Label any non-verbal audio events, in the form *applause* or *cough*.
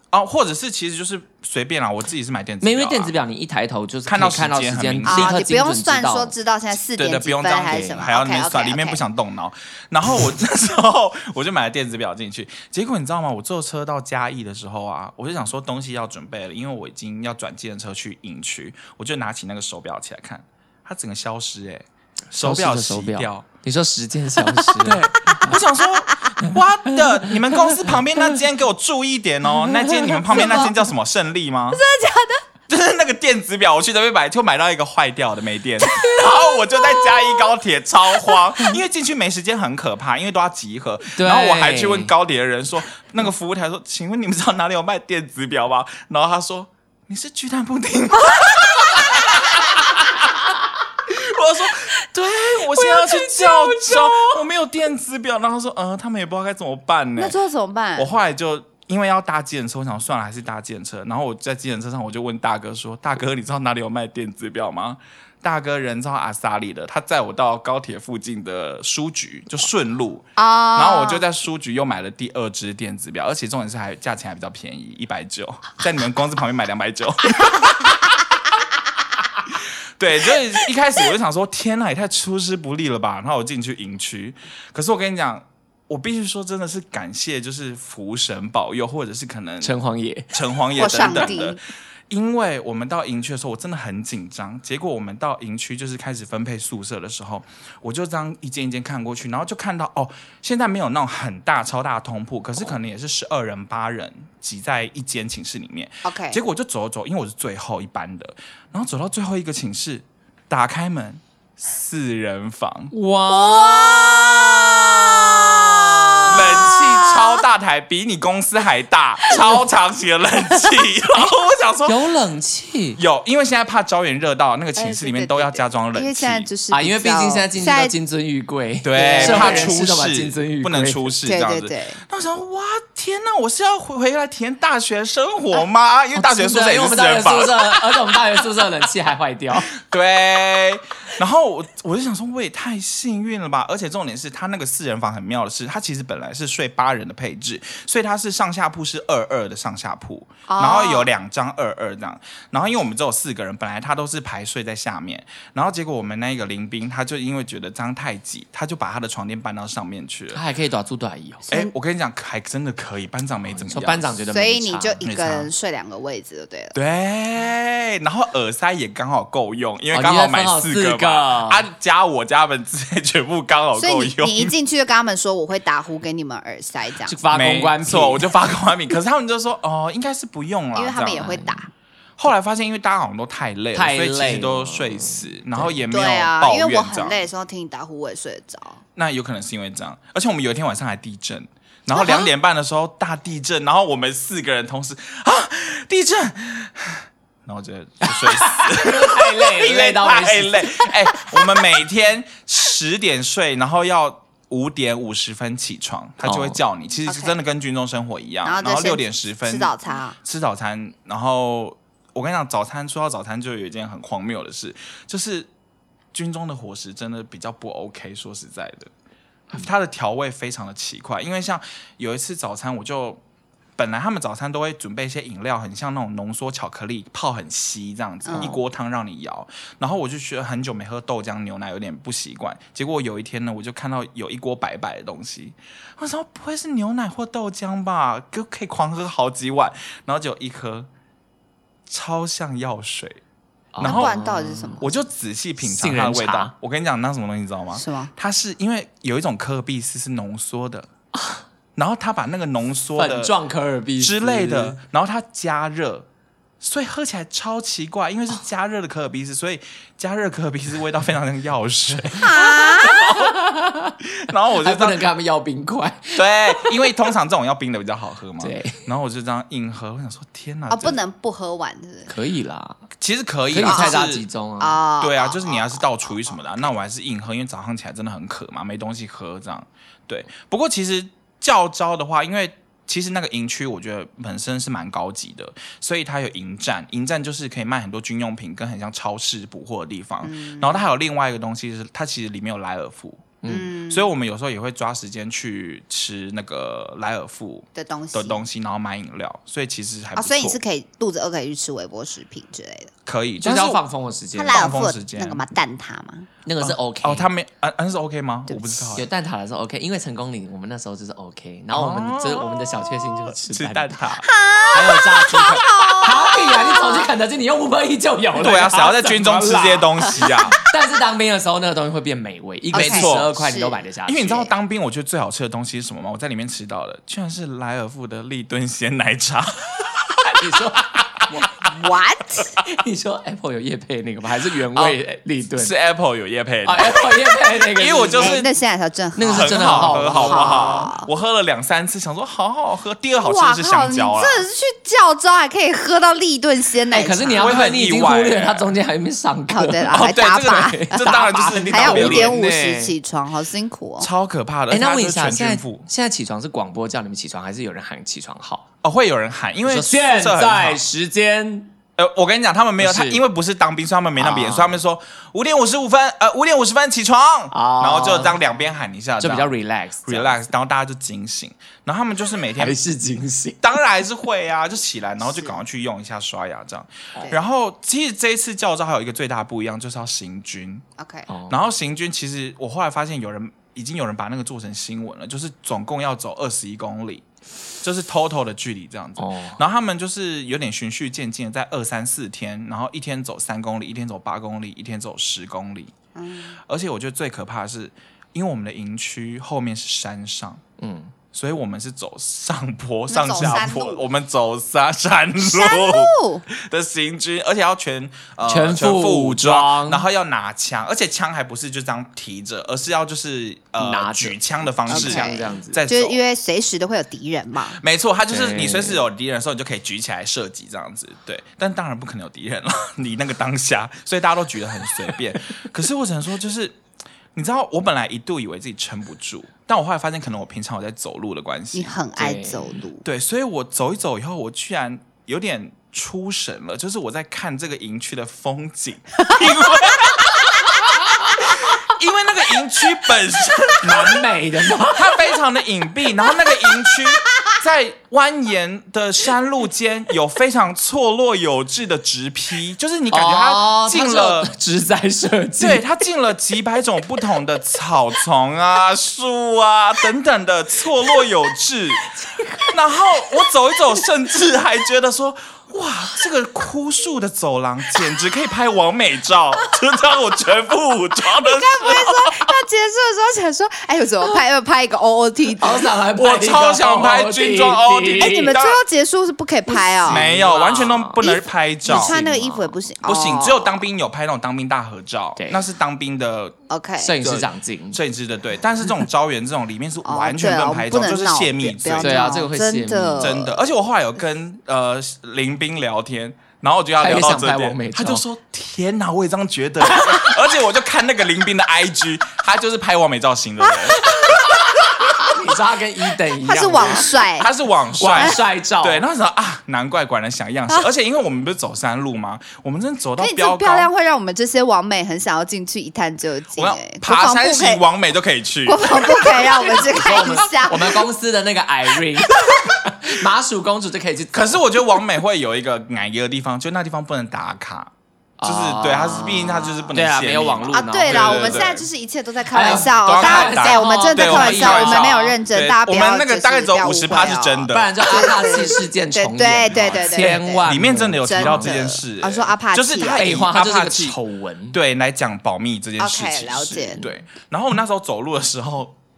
啊、哦？或者是其实就是随便啦，我自己是买电子表、啊没有因为电子表，你一抬头就是看到可以看到时间时很间，立明啊、刻你不用算说精准知道知道现在四对点对，几不用分这样还子是什么，还要那边 OK，OK，OK 算，里面不想动脑。然后我那时候我就买了电子表进去，结果你知道吗？我坐车到嘉义的时候啊，我就想说东西要准备了，因为我已经要转计程车去营区，我就拿起那个手表起来看，它整个消失哎、手表消失的手洗表掉。你说时间消 *laughs* 失，对，我想 *laughs* 说，我的，你们公司旁边那间给我注意一点 *laughs* 哦。那间你们旁边那间叫什么？胜利 *laughs* 吗？真的假的？就是那个电子表，我去那边买，就买到一个坏掉的没 *laughs* 电，然后我就在嘉义高铁超慌，因为进去没时间很可怕，因为都要集合。对然后我还去问高铁的人说，那个服务台说，请问你们知道哪里有卖电子表吗？然后他说，你是巨蛋布丁 *laughs* 吗？我说，对我现在要去叫招，我没有电子表。然后他说，嗯、他们也不知道该怎么办呢那。最后怎么办我？后来就因为要搭计程车，我想算了，还是搭计程车。然后我在计程车上，我就问大哥说：“大哥，你知道哪里有卖电子表吗？”大哥人到阿萨里的，他载我到高铁附近的书局，就顺路。啊然后我就在书局又买了第二只电子表，而且重点是还价钱还比较便宜，一百九，在你们公司旁边买两百九。 *laughs* 对，就是一开始我就想说，天呐，也太出师不利了吧！然后我进去营区，可是我跟你讲，我必须说，真的是感谢，就是福神保佑，或者是可能城隍爷 *laughs* 城隍爷或等上等帝的。因为我们到营区的时候，我真的很紧张。结果我们到营区就是开始分配宿舍的时候，我就这样一间一间看过去，然后就看到哦，现在没有那种很大超大的通铺，可是可能也是十二人八人挤在一间寝室里面。 OK，结果我就走走，因为我是最后一班的，然后走到最后一个寝室，打开门，四人房，啊哇，冷气超大台，比你公司还大，超长型的冷气。 *laughs* 然后我想说。有冷气有，因为现在怕招人热到，那哎个寝室里面都要加装因冷为气现，在就是啊，因为毕竟现在进现入到在金尊玉贵，对，社怕会人出士都把金尊玉事，贵不能出事这对样对子。对，那我想说，哇，天哪！我是要回回来体验大学生活哦吗？因为大学宿舍因也为我是四们大学人房宿，舍，而且我们大学宿舍冷气还坏 *laughs* 掉，对，然后我我就想说，我也太幸运了吧！而且重点是他那个四人房很妙的是，他其实本来是睡八人的配置，所以他是上下铺是二二的上下铺，哦然后有两张二二这样。然后因为我们只有四个人，本来他都是排睡在下面，然后结果我们那个林兵他就因为觉得这样太挤，他就把他的床垫搬到上面去他了。还可以打住短椅哦。哎，我跟你讲，还真的可以，班长没怎么说样。班长觉得所没以差，你就一没个差人睡两个位置就对了。对，然后耳塞也刚好够用，因哦为刚好买你还分好四四个个嘛，啊，加我加他们之类全部刚好所以够你你一用。进去就跟他们说我会打呼给你们耳塞这样就，发公关没品，错，我就发公关品，可是他们就说哦，应该是不用了，因为他们也这样会。打。后来发现，因为大家好像都太累了，太所以其累实都了睡死，然后也没有对啊，抱因为我怨这很样。累的时候听你打呼我也睡得着。那有可能是因为这样，而且我们有一天晚上还地震。然啊后两点半的时候大地震，然后我们四个人同时啊地震，然后就就睡死。太累了，累到没太 *laughs* 事。累。哎、我们每天十点睡，然后要五点五十分起床，他哦就会叫你。其实是 OK 真的跟军中生活一样。然后就啊然后先六点十分吃早餐啊吃早餐。然后我跟你讲，早餐说到早餐，就有一件很荒谬的事，就是军中的伙食真的比较不 OK。说实在的，它的调味非常的奇怪，因为像有一次早餐我就。本来他们早餐都会准备一些饮料，很像那种浓缩巧克力，泡很稀这样子，嗯一锅汤让你摇。然后我就觉得很久没喝豆浆牛奶，有点不习惯。结果有一天呢，我就看到有一锅白白的东西，我想说不会是牛奶或豆浆吧？就可以狂喝好几碗，然后就一喝，超像药水。哦然那后不然到底是什么？我就仔细品尝它杏的仁味茶道。我跟你讲，那什么东西你知道吗？是吗？它是因为有一种可尔必斯是浓缩 *laughs* 的，然后它把那个浓缩的粉状可尔必斯之类的，然后它加热，所以喝起来超奇怪，因为是加热的可尔必 *laughs* 斯，所以加热可尔必斯味道非常像药水。啊啊然后我就还这不能样跟他们要冰块，对，因为通常这种要冰的比较好喝嘛。对。然后我就这样硬喝，我想说天哪，啊，这不，能不喝完，是不是？可以啦，其实可以可以啦，菜渣就是集中啊。啊，对啊，就是你要是倒厨余什么的啊、那我还是硬喝，因为早上起来真的很渴嘛，没东西喝这样。对，不过其实教招的话，因为其实那个营区我觉得本身是蛮高级的，所以它有营站，营站就是可以卖很多军用品跟很像超市补货的地方。然后它还有另外一个东西是，它其实里面有莱尔富，嗯所以我们有时候也会抓时间去吃那个莱尔富的东西的东西，然后买饮料，所以其实还啊，不错。所以你是可以肚子饿可以去吃微波食品之类的。可以，就但是要我放风的时间他，来尔放富风有时间那个嘛蛋挞 *laughs* 嘛，那个是 OK 哦，他没啊，啊是 OK 吗？对我不不知起道欸、哎有蛋挞的时候 OK，因为成功岭我们那时候就是 OK，然后我们这我们的小确幸就是吃吃蛋蛋， *laughs* 挞。还有炸鸡腿。 *laughs* 好比啊，你走去肯德基，你用五百一就有了。对啊，谁要在军中吃这些东西 *laughs* 啊？ *laughs* 但是当兵的时候，那个东西会变美味，一个没十错二块是你都买得下去。因为你知道当兵，我觉得最好吃的东西是什么吗？我在里面吃到的，居然是莱尔富的立顿鲜奶茶。 *laughs* 你说 what？你说 Apple 有叶配那个吗？还是原味立顿？哦 *laughs* 是 Apple 有叶配哦的， ，Apple 叶配那个不，因为我就是哎那现在才真好那个是真很的好很喝，好好喝不好？我喝了两三次，想说好好喝。第二好吃的是香蕉啊哇靠啦你。真的是去教招还可以喝到立顿鲜奶哎，茶，可是你要我也喝，很你已经意外忽略欸它中间还没上课。哦对 *laughs* 啦哦，还对，打这 *laughs* 个靶这当然就是打靶你还当要五兵点脸五十呢起床，好辛苦哦。超可怕的。哎，那而且它问一是下，全现在军覆现在起床是广播叫你们起床，还是有人喊起床号？哦，会有人喊，因为说现这很好在时间呃，我跟你讲，他们没有不是他，因为不是当兵，所以他们没那么严啊肃。他们说五点五十五分，呃，五点五十分起床，哦然后就这样两边喊一下，就比这较样 relax 这样 relax，然后大家就警醒。然后他们就是每天还是惊喜。当然还是会啊，就起来，然后就赶快去用一下刷牙这样。然后其实这一次教招还有一个最大的不一样，就是要行军。 OK，哦然后行军其实我后来发现有人已经有人把那个做成新闻了，就是总共要走二十一公里，就是 total 的距离这样子。哦然后他们就是有点循序渐进的，在二三四天，然后一天走三公里，一天走八公里，一天走十公里。嗯，而且我觉得最可怕的是，因为我们的营区后面是山上，嗯，所以我们是走上坡、你们上走下山坡，路我们走山山路哦，的行军，而且要全呃全副副武武装然后要拿枪，而且枪还不是就这样提着，而是要就是呃拿着举枪的方式举枪这样子在走就是。因为随时都会有敌人嘛。没错，它就是对你随时有敌人的时候，你就可以举起来射击这样子，对。但当然不可能有敌人了， *laughs* 你那个当下，所以大家都举得很随便。可是我只能说，就是你知道，我本来一度以为自己撑不住，但我后来发现，可能我平常有在走路的关系，你很爱对走路，对，所以我走一走以后，我居然有点出神了，就是我在看这个营区的风景，因为 *laughs* 因为那个营区本身蛮美的嘛。它非常的隐蔽，然后那个营区在蜿蜒的山路间有非常错落有致的植批，就是你感觉它哦进是有了。 *laughs* 植栽设计，对，它进了几百种不同的草丛啊、树啊等等的，错落有致。然后我走一走，甚至还觉得说，哇，这个枯树的走廊简直可以拍完美照，就当我全副武装的时候，他结束的时候想说：“哎，我怎么拍？要拍一个 OOT？” 哦好想来拍一个我超想拍 OOTD 军装 OOTD 哎，你们最后结束是不可以拍哦，没有，完全都不能拍你照。穿那个衣服也不行，不行哦，只有当兵有拍那种当兵大合照对，那是当兵的 OK 摄影师长进。摄影师的对，但是这种招员这种里面是哦完全对不啊能拍照，不能就是闹泄密不罪要。对啊闹这个会泄真密的真的。而且我后来有跟呃林斌聊天，然后我就要聊到这他也想拍完美点，照哦他就说：“天哪，我也这样觉得。” *laughs* 而且我就看那个林斌的 IG，他就是拍完美照型的人，哎你知道他跟伊等一样吗，他是网帅，他是网网帅。帅照，对，然后想到啊，难怪果然想 *laughs* 样式。而且因为我们不是走山路吗？我们真的走到因为你这标么高漂，亮，会让我们这些网美很想要进去一探究竟。我要哎爬国防山部可型以，完美都可以去。国防部可以让我 *laughs* 们去看一下我。们公司的那个 *laughs* Irene，麻薯公主就可以去。可是我觉得王美会有一个矮油的地方，就那地方不能打卡。就是对，他是毕竟他就是不能啊对啊，泄没有密网嘛络啊，对啦，对对我们对现在就是一切都在开玩笑，哎呀大都在开玩家笑哎，我们真的在对开玩笑，我我们们开玩没笑有认真，对大家不我要们那个就是大概只有不要50%误会是哦真的不然就阿帕契事件重演，对对对对对千万里面真的有提到这件真事、的啊说阿帕契就是他以废话，它就是阿一帕个契丑闻。对来讲保密这件事 OK，情是了解对，然后我那时候走路的时候，